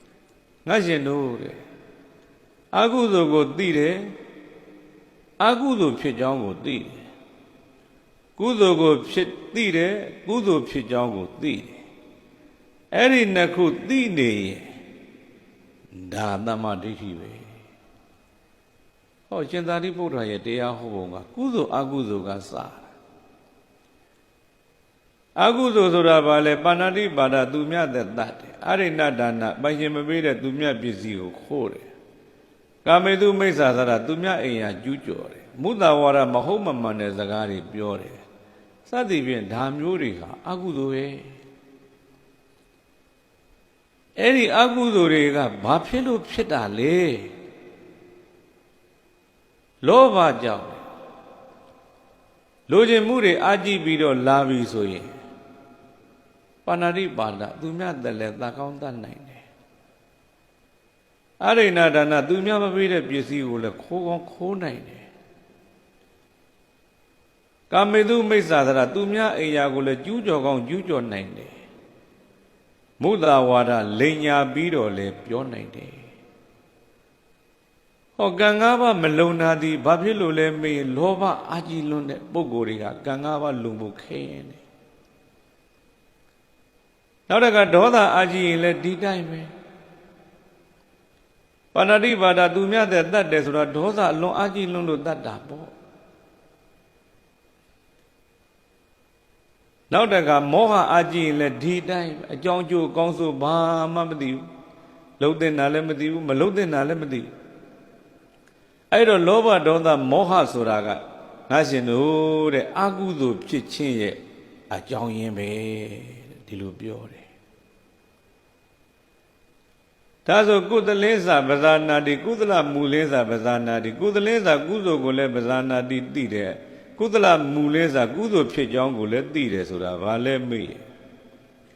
ငါရှင်တို့တဲ့အကုသိုလ်ကိုသိတယ်အကုသိုလ်ဖြစ်ကြောင်းကိုသိတယ်ကုသိုလ်ကိုဖြစ်သိတယ်ကုသိုလ်ဖြစ်ကြောင်းကိုသိတယ်အဲ့ဒီနှစ်ခုသိနေရင်ဒါသမ္မာဒိဋ္ဌိပဲဟောရှင်သာရိပုတ္တရာရဲ့တရားဟောပုံကကုသိုလ်အကုသိုလ်ကစတာ အကုသိုလ်ဆိုတာဘာလဲပါဏာတိပါဒသူမြတ်တဲ့တတ်တယ်အရိဏဒါနပိုင်ရှင်မပေးတဲ့သူမြတ်ပစ္စည်းကိုခိုးတယ်ကာမေတုမိစ္ဆာသရသူမြတ်အိမ်ယာကျူးကျော်တယ်မုဒ္ဒဝါဒမဟုတ်မမှန်တဲ့စကားတွေပြောတယ်စသည်ဖြင့်ဒါမျိုးတွေဟာအကုသိုလ်ပဲအဲ့ဒီအကုသိုလ်တွေကဘာဖြစ်လို့ဖြစ်တာလဲလောဘကြောင့်လိုချင်မှုတွေအာကြည့်ပြီးတော့လာပြီဆိုရင် ပါဏာတိပါဒသူမြတ်တယ်လဲသာကောင်းတတ်နိုင်တယ်အရိဏဒါနသူမြတ်မပေးတဲ့ပစ္စည်းကိုလည်းခိုးကောင်းခိုးနိုင်တယ်ကာမေတုမိစ္ဆာသရသူမြတ်အိယာကိုလည်းကျူးကျော်ကောင်းကျူးကျော်နိုင်တယ်မုဒ္ဒဝါဒလိန်ညာပြီးတော့လည်းပြောနိုင်တယ်ဟောကံ၅ပါးမလုံနာသည်ဘာဖြစ်လို့လဲမေးလောဘအာကြီးလွန်းတဲ့ပုံကိုယ်တွေကကံ၅ပါးလုံဖို့ခဲရင်တယ် နောက်တကဒေါသအာကြီးရင်လည်းဒီတိုင်းပဲပါဏာတိပါဒသူမြတ်တဲ့တတ်တယ်ဆိုတော့ဒေါသအလွန်အာကြီးလွန်းလို့တတ်တာပေါ့နောက်တကမောဟအာကြီးရင်လည်းဒီတိုင်းအကြောင်းကျိုးကောင်းဆိုဘာမှမသိဘူးလှုပ်တဲ့နာလည်းမသိဘူးမလှုပ်တဲ့နာလည်းမသိဘူးအဲ့တော့လောဘဒေါသမောဟဆိုတာကငါရှင်တို့တဲ့အကုသိုလ်ဖြစ်ခြင်းရဲ့အကြောင်းရင်းပဲဒီလိုပြောတယ် ဒါဆိုကုသလင်းစာပဇာနာတိကုသလမူလင်းစာပဇာနာတိကုသလင်းစာကုသိုလ်ကိုလည်းပဇာနာတိသိတယ်ကုသလမူလင်းစာကုသိုလ်ဖြစ်ကြောင်းကိုလည်းသိတယ်ဆိုတာဘာလဲမေ့